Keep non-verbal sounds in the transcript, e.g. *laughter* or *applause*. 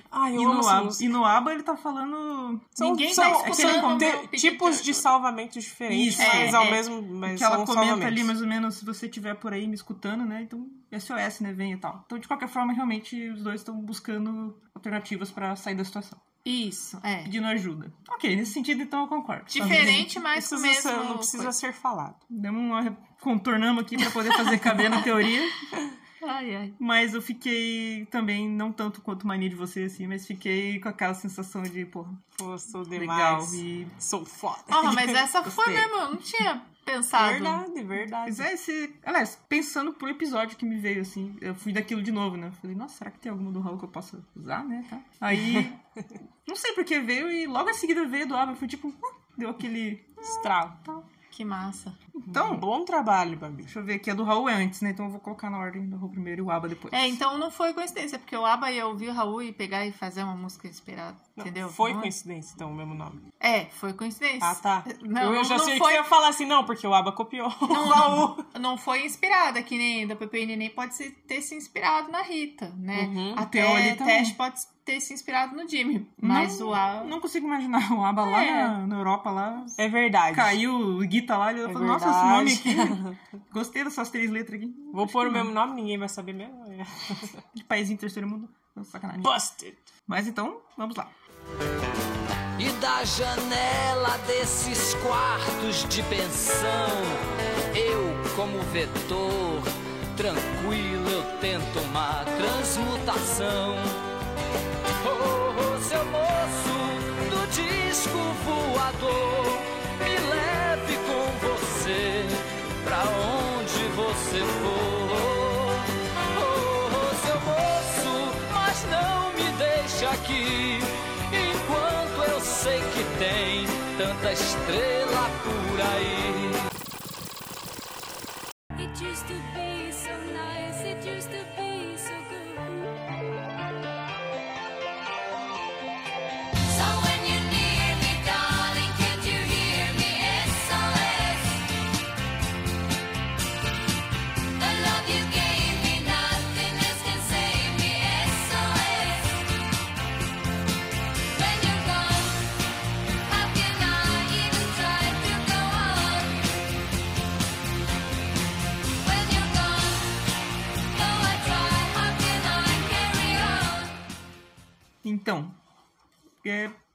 Ai, E Ah, eu amo no, essa aba, música. e no aba ele tá falando Ninguém tá são, escutando são o te- meu pedido tipos de de ajuda. salvamentos diferentes, né? é. Isso, mas é, ao é. mesmo mas que ela são comenta salvamentos. ali é mais ou menos se você tiver por aí me escutando, né? Então, SOS, né, vem e tal. Então, de qualquer forma, realmente os dois estão buscando alternativas pra sair da situação, isso, é. pedindo ajuda. OK, nesse sentido então eu concordo. Tá vendo? Diferente, mas com o Precisa mesmo... ser- não precisa ser falado. Demos uma contornamos aqui pra poder fazer caber na teoria, Ai, ai. mas eu fiquei também não tanto quanto mania de você assim, mas fiquei com aquela sensação de, porra, Pô, sou legal demais. e Sou foda. Ah, mas essa foi Gostei. mesmo, eu não tinha pensado. *laughs* Verdade, verdade. Mas é esse. Aliás, pensando pro episódio que me veio, assim, eu fui daquilo de novo, né? Falei, nossa, será que tem alguma do Raul que eu possa usar, né? Tá. *laughs* Aí. não sei porque veio e logo em seguida veio do Abra. Fui tipo, "Ah", deu aquele estralo. Que massa. Então, bom trabalho, Babi. Deixa eu ver aqui, a do Raul é antes, né? Então eu vou colocar na ordem do Raul primeiro e o Aba depois. É, então não foi coincidência, porque o Aba ia ouvir o Raul e pegar e fazer uma música inspirada. Não, entendeu? Foi Não- coincidência, então, o mesmo nome. É, foi coincidência. Ah, tá. Não, eu já não sei foi- que eu ia falar assim, não, porque o Aba copiou. Não, não, não foi inspirada, que nem da Pepe e Neném pode se- ter se inspirado na Rita, né? Uhum. Até Tem ali o também. Teste pode ter se inspirado no Jimmy. Mas não, o A. Não consigo imaginar o Aba lá É. na, na Europa, lá. É verdade. Caiu o Guita lá, ele É falou, nossa, esse nome aqui. *laughs* verdade. Gostei dessas três letras aqui. Vou pôr o mesmo nome, ninguém vai saber mesmo. É. De país em terceiro mundo. Sacanagem. Busted! Mas então, vamos lá. E da janela desses quartos de pensão, eu, como vetor, tranquilo eu tento uma transmutação. Oh, oh, seu moço do disco voador, me leve com você pra onde você for. Oh, oh, seu moço, mas não me deixe aqui, enquanto eu sei que tem tanta estrela por aí. It used to be so nice, it used to be so good. So when you're near me, darling, can't you hear me? SOS. The love you gave me, nothing else can save me. SOS. When you're gone, how can I even try to go on? When you're gone, though I try, how can I carry on? Então. É...